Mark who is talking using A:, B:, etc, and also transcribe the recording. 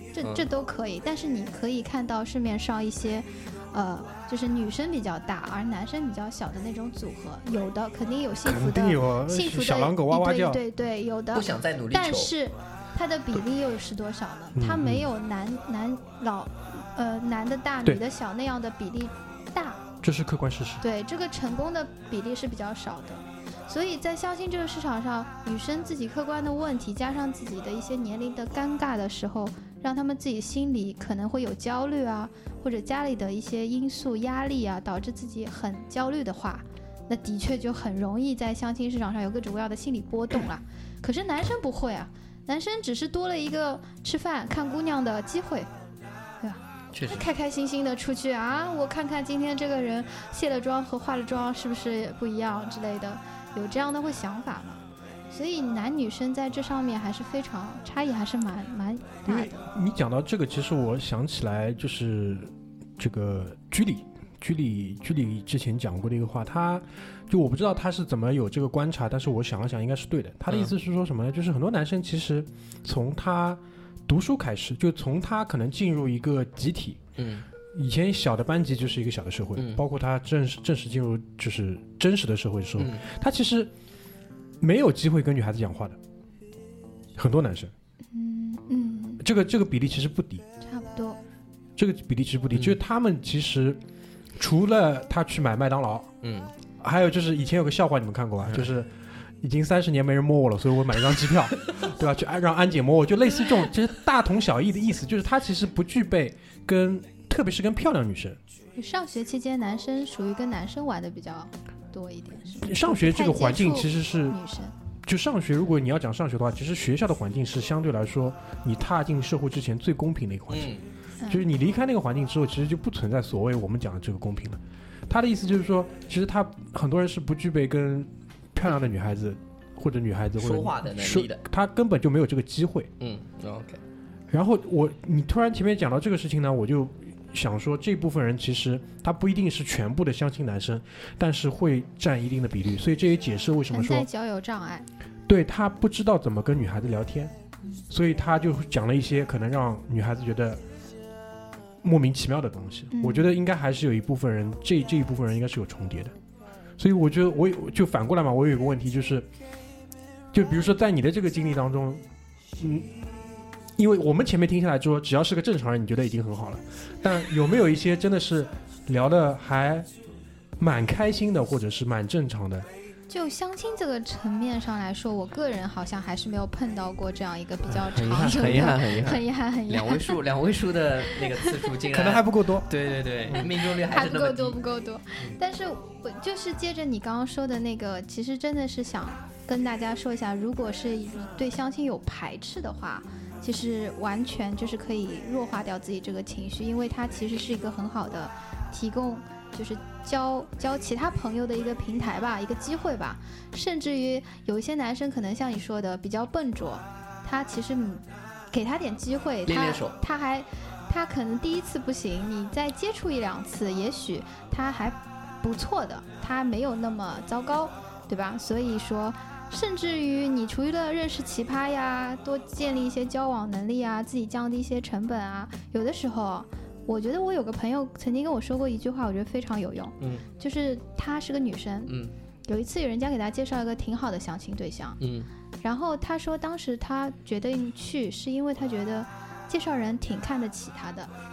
A: 这
B: 嗯
A: 这都可以。但是你可以看到市面上一些，呃，就是女生比较大，而男生比较小的那种组合，有的肯定有幸福
C: 肯定
A: 的，
C: 有啊
A: 幸福的
C: 小狼狗哇哇
A: 一对
C: 叫。
A: 对对，有的
B: 不，想再努力
A: 呃但
B: 求。
A: 是它的比例又是多少呢？
C: 嗯
A: 它没有男男老，呃，男的大
C: 对
A: 女的小那样的比例大。
C: 这是客观事实。
A: 对，这个成功的比例是比较少的，所以在相亲这个市场上，女生自己客观的问题，加上自己的一些年龄的尴尬的时候，让她们自己心里可能会有焦虑啊，或者家里的一些因素压力啊，导致自己很焦虑的话，那的确就很容易在相亲市场上有各种各样的心理波动啦。可是男生不会啊，男生只是多了一个吃饭看姑娘的机会，
B: 确实，
A: 开开心心的出去啊，我看看今天这个人卸了妆和化了妆是不是不一样之类的，有这样的会想法吗？所以男女生在这上面还是非常差异，还是蛮蛮大的。
C: 你讲到这个，其实我想起来就是这个居里，居里居里之前讲过的一个话，他就我不知道他是怎么有这个观察，但是我想了想，应该是对的。他的意思是说什么呢？就是很多男生其实从他读书开始，就从他可能进入一个集体。
B: 嗯
C: 以前小的班级就是一个小的社会，
B: 嗯
C: 包括他正式正式进入就是真实的社会之后，
B: 嗯，
C: 他其实没有机会跟女孩子讲话的。很多男生，
A: 嗯嗯，
C: 这个这个比例其实不低。
A: 差不多。
C: 这个比例其实不低。
B: 嗯
C: 就是他们其实除了他去买麦当劳，
B: 嗯，
C: 还有就是以前有个笑话你们看过吧？
B: 嗯
C: 就是已经三十年没人摸我了，所以我买一张机 票，对吧？去安让安检摸我，就类似这种，其实大同小异的意思。就是他其实不具备跟，特别是跟漂亮女生，
A: 上学期间，男生属于跟男生玩的比较多一点，是吧
C: 上学这个环境
A: 太接触
C: 其实是
A: 女生
C: 就上学，如果你要讲上学的话，其实学校的环境是相对来说你踏进社会之前最公平的一个环境。
B: 嗯
C: 就是你离开那个环境之后，其实就不存在所谓我们讲的这个公平了。他的意思就是说，其实他很多人是不具备跟漂亮的女孩子或者女孩子或者
B: 说话的能
C: 说
B: 力的，
C: 他根本就没有这个机会。
B: 嗯，OK，
C: 然后我你突然前面讲到这个事情呢，我就想说这部分人其实他不一定是全部的相亲男生，但是会占一定的比率，所以这也解释为什么
A: 存
C: 说
A: 在交友障碍。
C: 对他不知道怎么跟女孩子聊天，所以他就讲了一些可能让女孩子觉得莫名其妙的东西。
A: 嗯
C: 我觉得应该还是有一部分人，这这一部分人应该是有重叠的。所以我觉得我有就反过来嘛，我有一个问题就是，就比如说在你的这个经历当中，嗯，因为我们前面听下来说，只要是个正常人，你觉得已经很好了，但有没有一些真的是聊的还蛮开心的，或者是蛮正常的？
A: 就相亲这个层面上来说，我个人好像还是没有碰到过这样一个比较
B: 哎很遗
A: 长
B: 憾，
A: 久
B: 很遗
A: 的，
B: 憾，很遗憾，
A: 很遗憾，很遗
B: 两
A: 憾。
B: 位数，两位数的那个次数竟然
C: 可能还不够多。
B: 对对对，命中率还
A: 还
B: 是
A: 不
B: 那
A: 够
B: 么
A: 多，不
B: 低。嗯
A: 够多。但是我就是接着你刚刚说的那个，其实真的是想跟大家说一下，如果是对相亲有排斥的话，其实完全就是可以弱化掉自己这个情绪，因为它其实是一个很好的提供，就是交交其他朋友的一个平台吧，一个机会吧。甚至于有一些男生可能像你说的比较笨拙，他其实嗯给他点机会，
B: 练
A: 他
B: 练手
A: 他还他可能第一次不行，你再接触一两次，也许他还不错的，他没有那么糟糕，对吧？所以说，甚至于你除了认识奇葩呀，多建立一些交往能力啊，自己降低一些成本啊，有的时候。我觉得我有个朋友曾经跟我说过一句话，我觉得非常有用。
B: 嗯，
A: 就是她是个女生，
B: 嗯
A: 有一次有人家给她介绍一个挺好的相亲对象，
B: 嗯
A: 然后她说当时她决定去，是因为她觉得介绍人挺看得起她的，